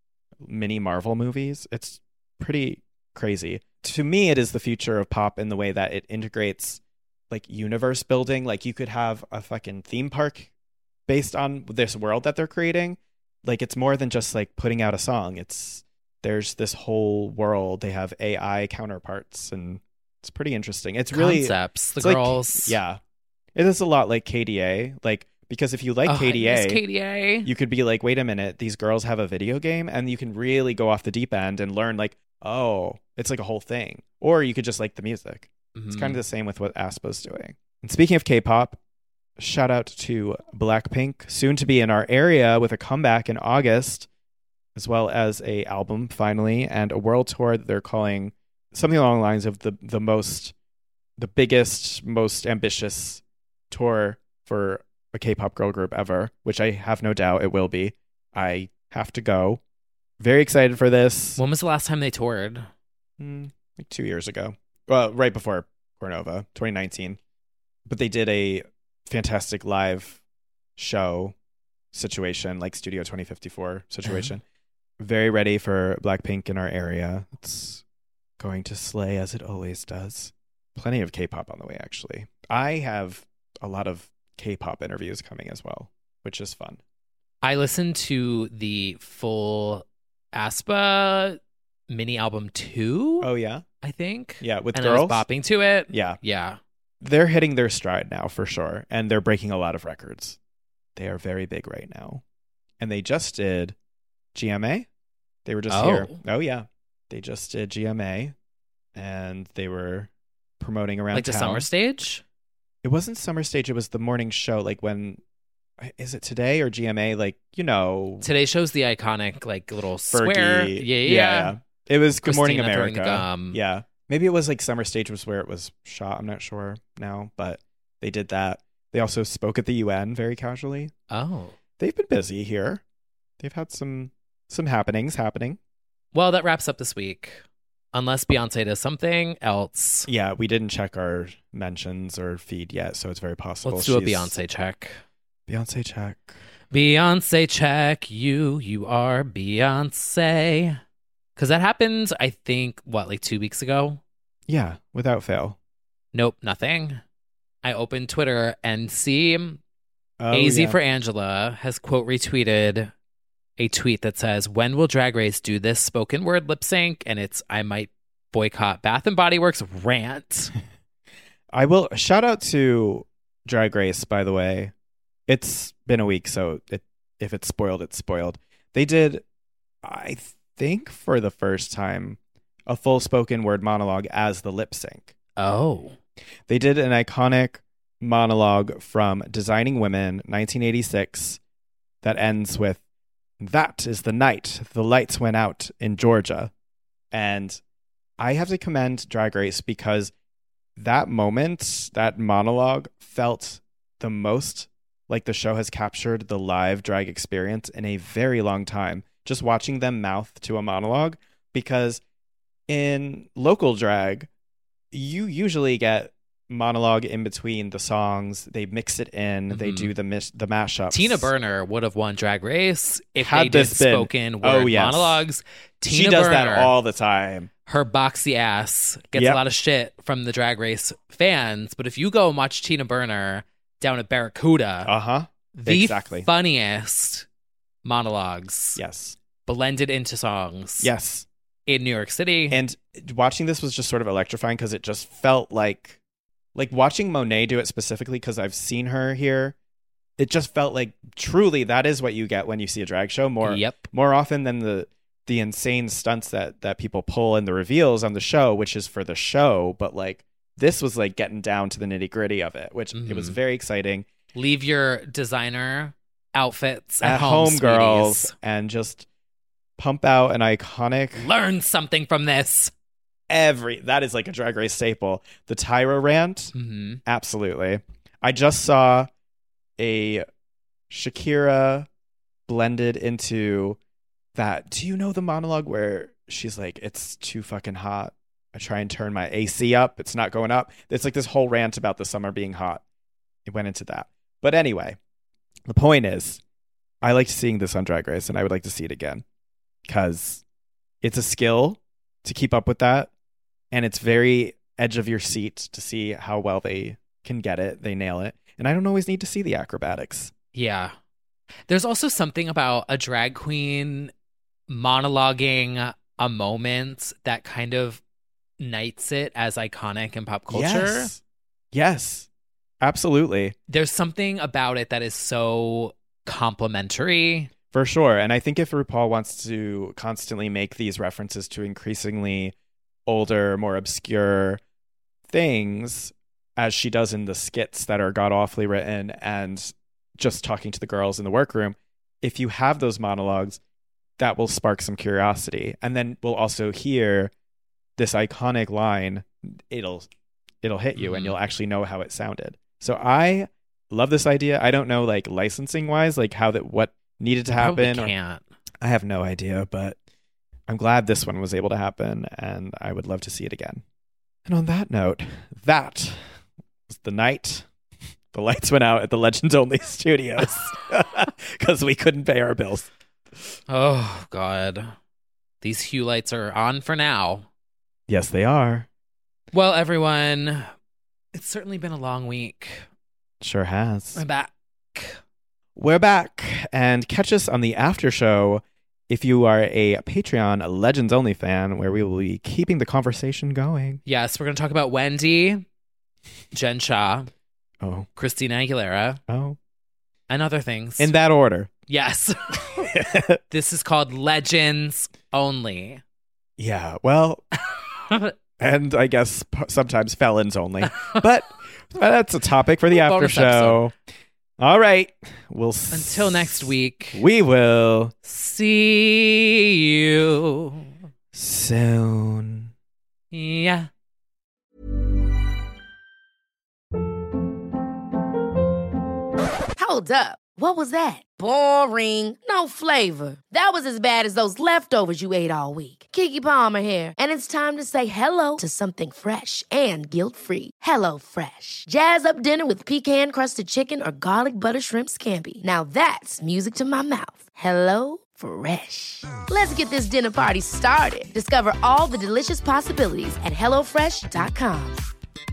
mini Marvel movies. It's pretty crazy. To me, it is the future of pop in the way that it integrates like universe building. Like you could have a fucking theme park based on this world that they're creating. Like it's more than just like putting out a song. It's there's this whole world. They have AI counterparts and it's pretty interesting. It's really Concepts, the it's like- girls. yeah. It is a lot like KDA. Like because if you like Oh, I KDA, miss KDA. you could be like, wait a minute, these girls have a video game, and you can really go off the deep end and learn like, oh, it's like a whole thing. Or you could just like the music. It's Mhm. kind of the same with what Aspa's doing. And speaking of K-pop, shout out to Blackpink, soon to be in our area with a comeback in August, as well as a album finally and a world tour that they're calling something along the lines of the the most the biggest, most ambitious tour for a K-pop girl group ever, which I have no doubt it will be. I have to go. Very excited for this. When was the last time they toured? Mm, like two years ago. Well, right before Cornova, 2019. But they did a fantastic live show situation, like Studio 2054 situation. Very ready for Blackpink in our area. It's going to slay as it always does. Plenty of K-pop on the way, actually. I have a lot of K-pop interviews coming as well, which is fun. I listened to the full Aspa mini album two. Oh yeah, I think. Yeah, with and girls. I was bopping to it. Yeah. yeah. They're hitting their stride now for sure, and they're breaking a lot of records. They are very big right now. And they just did GMA. They were just Oh. here. Oh yeah. They just did GMA and they were promoting around like the town. summer stage. It wasn't summer stage, it was the morning show like when is it today or GMA like, you know, Today shows the iconic like little Fergie. square. Yeah, yeah. yeah. It was Good Morning Christina throwing America. the gum. Yeah. Maybe it was like Summer Stage was where it was shot. I'm not sure now, but they did that. They also spoke at the UN very casually. Oh. They've been busy here. They've had some some happenings happening. Well, that wraps up this week. Unless Beyonce does something else. Yeah, we didn't check our mentions or feed yet, so it's very possible. Let's do a she's- Beyonce check. Beyonce check. Beyonce check you. You are Beyonce. Because that happened, I think, what, like two weeks ago? Yeah, without fail. Nope, nothing. I opened Twitter and see Oh, AZ yeah. for Angela has quote retweeted a tweet that says, When will Drag Race do this spoken word lip sync? And it's, I might boycott Bath and Body Works rant. I will shout out to Drag Race, by the way. It's been a week, so it, if it's spoiled, it's spoiled. They did, I think, for the first time, a full spoken word monologue as the lip sync. Oh. They did an iconic monologue from Designing Women, 1986, that ends with, That is the night the lights went out in Georgia. And I have to commend Drag Race because that moment, that monologue felt the most like the show has captured the live drag experience in a very long time. Just watching them mouth to a monologue, because in local drag, you usually get monologue in between the songs. They mix it in. They Mhm. do the mis- the mashups. Tina Burner would have won Drag Race if Had they did this been- spoken Oh, word yes. monologues. Tina she does that Burner, all the time. Her boxy ass gets Yep. a lot of shit from the Drag Race fans, but if you go and watch Tina Burner down at Barracuda, uh huh, the Exactly. funniest monologues, yes, blended into songs, Yes. in New York City, and watching this was just sort of electrifying because it just felt like like watching Monet do it specifically because I've seen her here. It just felt like truly that is what you get when you see a drag show more Yep. more often than the the insane stunts that that people pull and the reveals on the show, which is for the show, but like this was like getting down to the nitty gritty of it, which it was Mhm. very exciting. leave your designer outfits at, At home, sweeties. girls, and just pump out an iconic Learn something from this. every that is like a drag race staple. The Tyra rant, Mhm. absolutely. I just saw a Shakira blended into that. Do you know the monologue where she's like, "It's too fucking hot. I try and turn my AC up. It's not going up." It's like this whole rant about the summer being hot. It went into that. But anyway, the point is, I liked seeing this on Drag Race, and I would like to see it again because it's a skill to keep up with that and it's very edge of your seat to see how well they can get it they nail it and i don't always need to see the acrobatics Yeah. There's also something about a drag queen monologuing a moment that kind of knights it as iconic in pop culture. yes, yes. absolutely There's something about it that is so complimentary. for sure and i think if rupaul wants to constantly make these references to increasingly older more obscure things as she does in the skits that are god awfully written and just talking to the girls in the workroom if you have those monologues that will spark some curiosity and then we'll also hear this iconic line it'll it'll hit you and you'll actually know how it sounded so i love this idea i don't know like licensing wise like how that what needed to Probably happen or- can't. i have no idea but i'm glad this one was able to happen and i would love to see it again and on that note that was the night the lights went out at the legends only studios because we couldn't pay our bills Oh god. These hue lights are on for now. yes they are Well, everyone, it's certainly been a long week. sure has I'm back. We're back and catch us on the after show if you are a Patreon Legends Only fan, where we will be keeping the conversation going. Yes, we're going to talk about Wendy, Jen Shaw, Oh. Christina Aguilera, Oh. and other things. In that order. yes. this is called Legends Only. Yeah, well, and I guess p- sometimes felons only, but that's a topic for the after Bonus show. All right. We'll s- Until next week, we will see you soon. Yeah. Hold up. What was that? Boring. No flavor. That was as bad as those leftovers you ate all week. Kiki Palmer here, and it's time to say hello to something fresh and guilt-free. Hello Fresh. Jazz up dinner with pecan-crusted chicken or garlic butter shrimp scampi. Now that's music to my mouth. Hello Fresh. Let's get this dinner party started. Discover all the delicious possibilities at hellofresh.com.